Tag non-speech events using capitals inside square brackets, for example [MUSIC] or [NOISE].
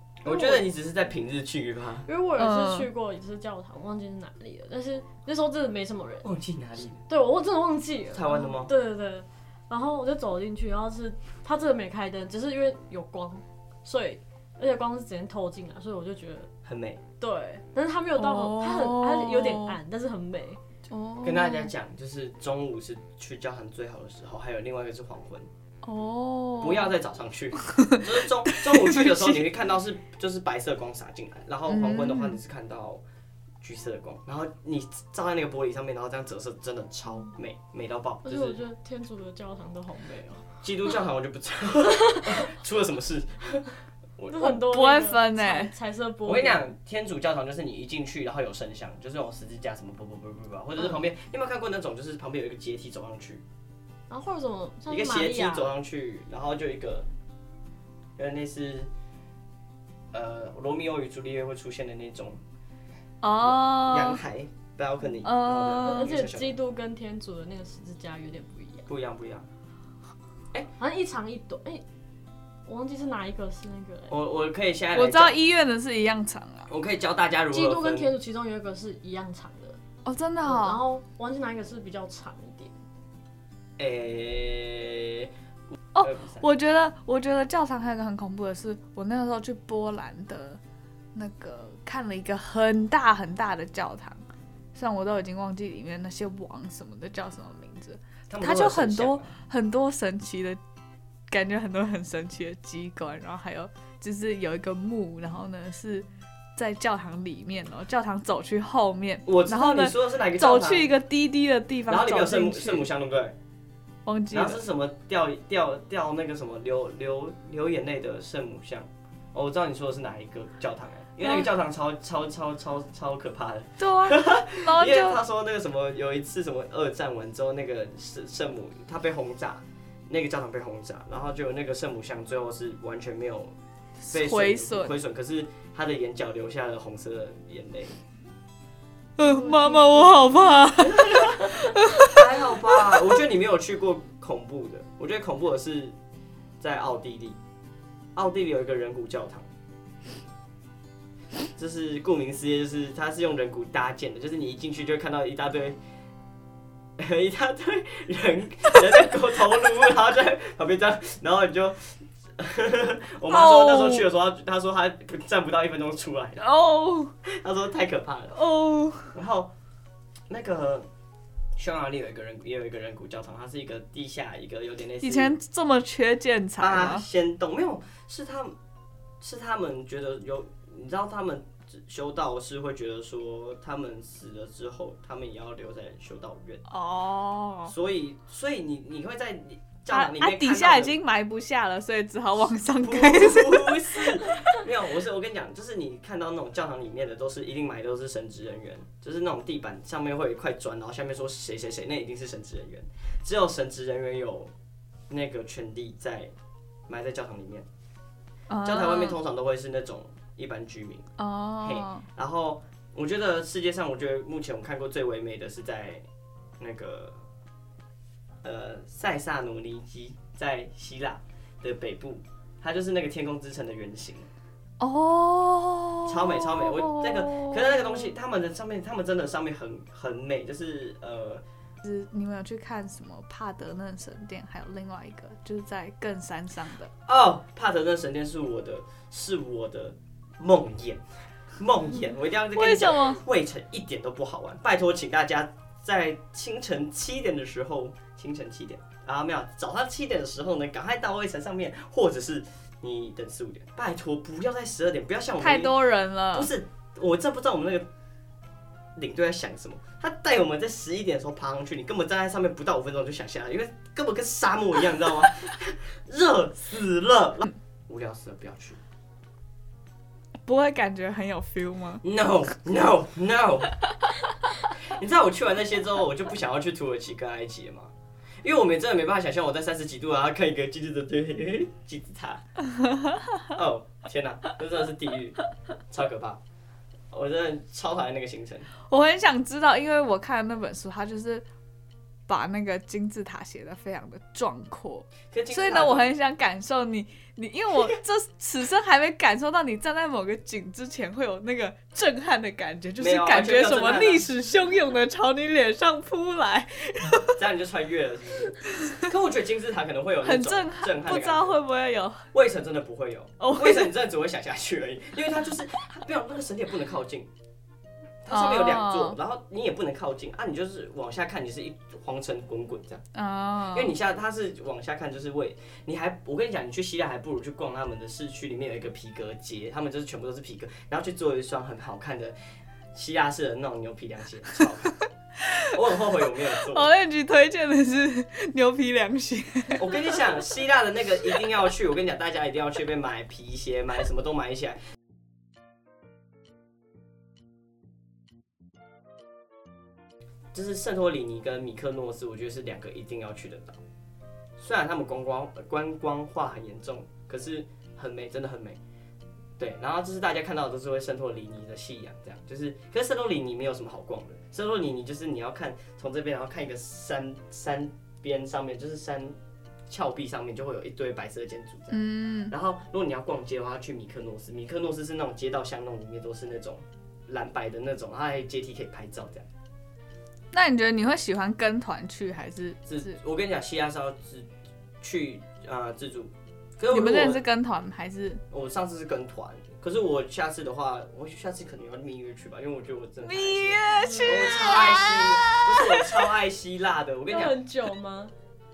我觉得你只是在平日去吧，因为我有一嗯次去过一次教堂，忘记是哪里了，但是那时候真的没什么人。忘记哪里了。对，我真的忘记了。台湾的吗对对对。然后我就走进去，然后是它真的没开灯，只是因为有光，所以而且光是直接透进来，所以我就觉得很美，对。但是它没有到，哦它很它有点暗，但是很美。哦跟大家讲，就是中午是去教堂最好的时候，还有另外一个是黄昏，哦，不要在早上去，就是中中午去的时候，你会看到是 [LAUGHS] 就是白色光洒进来，然后黄昏的话嗯你是看到橘色的光，然后你照在那个玻璃上面，然后这样折射，真的超美，美到爆。而就且我是觉得天主的教堂都好美哦、基督教堂我就不知道 [LAUGHS] 出了什 [LAUGHS] 么事。我就很多不会那个分彩欸彩色玻璃。我跟你讲，天主教堂就是你一进去，然后有圣像，就是有十字架什么，不不不不不，或者嗯是旁边、你有没有看过那种，就是旁边有一个阶梯走上去，然后或者什么像一是个玛斜利梯亚，走上去，然后就一个，有点类似，呃，罗密欧与朱丽叶会出现的那种阳哦，台 balcony，、哦然而后的且嗯小小基督跟天主的那个十字架有点不一样，不一样不一样。好像一长一短。哎、我忘记是哪一个是那个、欸。我我可以现在来我知道教，医院的是一样长啊。我可以教大家如何基督跟分天主其中有一个是一样长的，哦，真的然哦，后忘记哪一个是比较长一点。诶、哦呃不是啊我觉得，我觉得教堂还有一个很恐怖的是，我那个时候去波兰的那个看了一个很大很大的教堂，虽然我都已经忘记里面那些王什么的叫什么名字，他们它都就有很圣像多啊很多神奇的，感觉很多很神奇的机关，然后还有就是有一个墓，然后呢是在教堂里面哦，教堂走去后面，我知然道后你呢说的是哪个教走堂去一个低低的地然后方里走面有圣进母圣母去，像，对不对？忘记然了后，是什么掉掉掉那个什么流流流眼泪的圣母像？哦，我知道你说的是哪一个教堂哎、嗯因为那个教堂超超超超超可怕的，对 [LAUGHS] 啊，然后因为就他说那个什么有一次什么二战完之后，那个圣圣母她被轰炸，那个教堂被轰炸，然后就有那个圣母像最后是完全没有被毁损，毁损，可是她的眼角流下了红色的眼泪，嗯，妈妈我好怕，还好吧？我觉得你没有去过恐怖的，我觉得恐怖的是在奥地利，奥地利有一个人骨教堂，就是顾名思义，就是它是用人骨搭建的，就是你一进去就会看到一大堆。 [LAUGHS] 一大堆人人在狗头颅，然后在旁边这样，然后你就， [LAUGHS] 我妈说那时候去的时候，她她说她站不到一分钟出来，哦她说太可怕了。哦，然后那个匈牙利有一个人也有一个人骨教堂，它是一个地下一个有点类似以前这么缺建材啊吗？先动没有是他们是他们觉得有你知道他们修道士会觉得说他们死了之后他们也要留在修道院，哦，所以所以你你会在你教啊堂里面啊，看到底下的已经埋不下了，所以只好往上不盖。不是，没有，我是我跟你讲，就是你看到那种教堂里面的，都是一定买的都是神职人员，就是那种地板上面会有一块砖，然后下面说谁谁谁，那一定是神职人员。只有神职人员有那个权利在埋在教堂里面，教堂外面通常都会是那种一般居民。哦，然后我觉得世界上，我觉得目前我看过最唯美的是在那个呃塞萨努尼基，在希腊的北部，它就是那个天空之城的原型，哦，超美超美。我那个，可是那个东西，他们的上面，他们真的上面很很美，就是呃，是你们有去看什么帕德嫩神殿，还有另外一个就是在更山上的，哦，帕特那神殿是我的，是我的梦魇，梦魇，我一定要跟你为讲什。么？魏城一点都不好玩，拜托，请大家在清晨七点的时候，清晨七点啊，没有，早上七点的时候呢，赶快到魏城上面，或者是你等四五点，拜托，不要在十二点，不要像我们太，多人不了，是，我真不知道我们那个领队在想什么，他带我们在十一点的时候爬上去，你根本站在上面不到五分钟就想下来，因为根本跟沙漠一样，你知道 [LAUGHS] 吗？热死了，无聊死了，不要去。不会感觉很有 feel 吗？ No no no！你知道我去完那些之后，我就不想要去土耳其跟埃及了吗？因为我们真的没办法想象我在三十几度啊然后看一个金字塔对嘿嘿金字塔。 [LAUGHS] 哦天哪，这真的是地狱，超可怕！我真的超讨厌那个行程。我很想知道，因为我看那本书，它就是把那个金字塔写的非常的壮阔，可是金字塔所以呢，我很想感受你，你因为我这此生还没感受到你站在某个景之前会有那个震撼的感觉，就没是有啊感觉就没有什震撼么啊历史汹涌的朝你脸上扑来， [LAUGHS] 这样你就穿越了，是不 [LAUGHS] 是？可我觉得金字塔可能会有那很种震震撼的不感觉，知道会不会有卫城真的不会有，哦卫城你真的只会想下去而已，因为它就是它不要那个神殿不能靠近，它上面有两座哦然后你也不能靠近啊，你就是往下看，你是一黄尘滚滚这样，啊因为你下它是往下看就是为你还我跟你讲，你去希腊还不如去逛他们的市区，里面有一个皮革街，他们就是全部都是皮革，然后去做一双很好看的希腊式的那种牛皮凉鞋，超好看 [LAUGHS] 我很后悔我没有做。 Orange 推荐的是牛皮凉 [LAUGHS] 鞋，我跟你讲，希腊的那个一定要去。我跟你讲，大家一定要去那边买皮鞋，买什么都买起来。就是圣托里尼跟米克诺斯，我觉得是两个一定要去的岛。虽然他们观光呃观光化很严重，可是很美，真的很美。对，然后就是大家看到的都是会圣托里尼的夕阳，这样就是，可是圣托里尼没有什么好逛的。圣托里尼就是你要看从这边，然后看一个山山边上面，就是山峭壁上面就会有一堆白色的建筑这样。嗯，然后如果你要逛街的话，去米克诺斯，米克诺斯是那种街道巷弄里面都是那种蓝白的那种，然后还有阶梯可以拍照这样。那你觉得你会喜欢跟团去还是自是？我跟你讲，希腊是要自去呃自助，可是你我们这里我是跟团还是我上次是跟团，可是我下次的话，我下次可能要蜜月去吧，因为我觉得我真的太爱蜜希月腊去我超爱希，不是我超爱希腊的，我跟你要 [LAUGHS] 讲，很久吗？